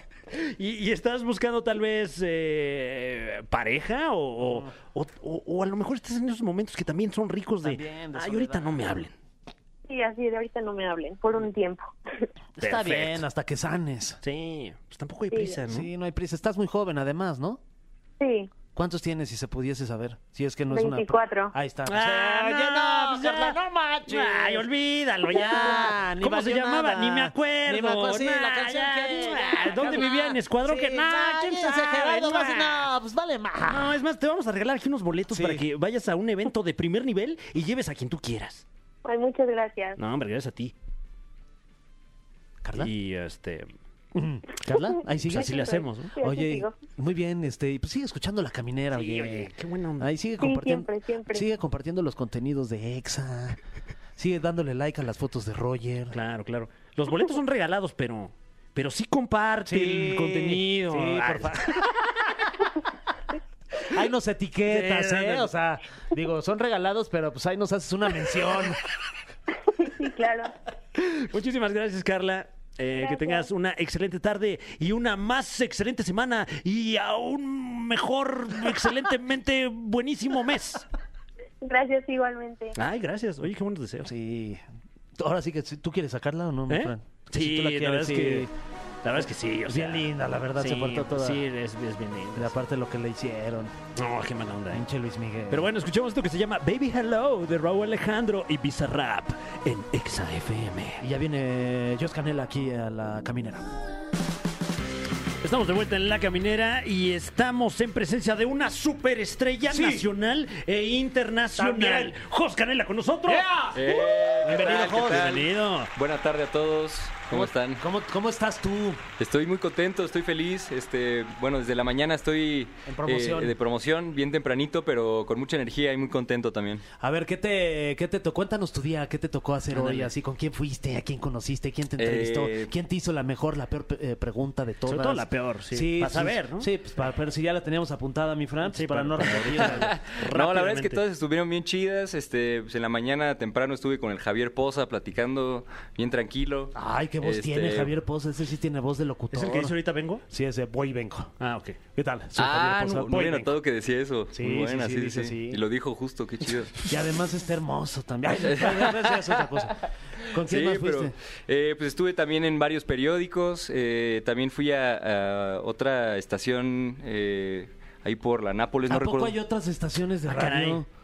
y- y estás buscando tal vez eh, pareja o, o, o- o a lo mejor estás en esos momentos que también son ricos de... También, de Ay, ahorita no soledad". me hablen. Sí, así de ahorita no me hablen, por un tiempo. Está Perfecto. bien, hasta que sanes. Sí, pues tampoco hay Sí. prisa, ¿no? Sí, no hay prisa. Estás muy joven, además, ¿no? Sí, ¿Cuántos tienes, si se pudiese saber? Si es que no es una... 24. Ahí está. Ah, Pues, no, pues ya. Carla, no manches. Ay, olvídalo ya. Ya, ni ¿Cómo se valió llamaba? nada. Ni me acuerdo. Ni me acuerdo, sí, la Nah, canción ya, que- nah, ¿Dónde Nah, vivía en Escuadrón? sí, que nada, nah, ¿quién ese sabe? Gerardo Vázquez, Nah. no, pues vale más. No, es más, te vamos a regalar aquí unos boletos Sí. para que vayas a un evento de primer nivel y lleves a quien tú quieras. Ay, muchas gracias. No, hombre, gracias a ti. Carla, Y este. Carla, ahí sigue. Pues así le hacemos, ¿no? Sí, así Oye, sigo. muy bien, este, y pues sigue escuchando la caminera, oye. qué buena onda. Ahí sigue Sí, compartiendo. siempre, siempre. Sigue compartiendo los contenidos de Exa. Sigue dándole like a las fotos de Roger. Claro, claro. Los boletos son regalados, pero. Pero sí comparte el contenido. Sí, Ay, por favor. Ahí nos etiquetas, Sí, ¿eh? ándale. O sea, digo, son regalados, pero pues ahí nos haces una mención. Sí, claro. Muchísimas gracias, Carla. Eh, que Gracias. tengas una excelente tarde y una más excelente semana y aún mejor, excelentemente buenísimo mes. Gracias igualmente. Ay, gracias. Oye, qué buenos deseos. Sí. Ahora sí que sí, tú quieres sacarla o no, mi ¿Eh? Fran? Sí, Si tú la, verdad sí. es que, la verdad es que sí. O Es sea, bien linda, la verdad, se sí, portó toda. Sí, es, es bien Y linda. aparte lo que le hicieron. No, qué mala onda. ¿eh? Pinche Luis Miguel. Pero bueno, escuchemos esto que se llama Baby Hello de Raúl Alejandro y Bizarrap en Exa FM. Y ya viene Jos Canela aquí a la caminera. Estamos de vuelta en La Caminera y estamos en presencia de una superestrella Sí. nacional e internacional. También. Jos Canela con nosotros. ¡Ea! Eh, ¿qué Bienvenido, tal? ¿Qué Jos. tal? Bienvenido. Buena tarde a todos. ¿Cómo están? ¿Cómo, cómo estás tú? Estoy muy contento, estoy feliz. Este, bueno, desde la mañana estoy En promoción. eh, de promoción, bien tempranito, pero con mucha energía y muy contento también. A ver, ¿qué te, qué te tocó? Cuéntanos tu día, ¿qué te tocó hacer hoy? Así, ¿con quién fuiste? ¿A quién conociste? ¿Quién te entrevistó? Eh, ¿Quién te hizo la mejor, la peor eh, pregunta de todas? Sobre todo la peor, sí. Para saber, ¿no? Sí, pues para ver si ya la teníamos apuntada, mi Fran, pues, Sí, para, para- no para repetirla. No, la verdad es que Rápidamente. todas estuvieron bien chidas. Este, pues en la mañana temprano estuve con el Javier Poza platicando bien tranquilo. Ay, qué voz Este, tiene Javier Poza. Ese sí tiene voz de locutor. ¿Es el que dice ahorita vengo? Sí, ese voy y vengo. Ah, ok. ¿Qué tal? Soy Ah, Javier Poza, no, no voy había y vengo. notado que decía eso. Sí, Muy sí, buena, sí, sí, dice sí. así. Y lo dijo justo, qué chido. Y además está hermoso también. Ay, gracias, otra cosa. ¿Con quién Sí, más fuiste? pero eh, pues estuve también en varios periódicos, eh, también fui a, a otra estación eh, ahí por la Nápoles, ¿A pues no poco recuerdo. hay otras estaciones de Ah, radio?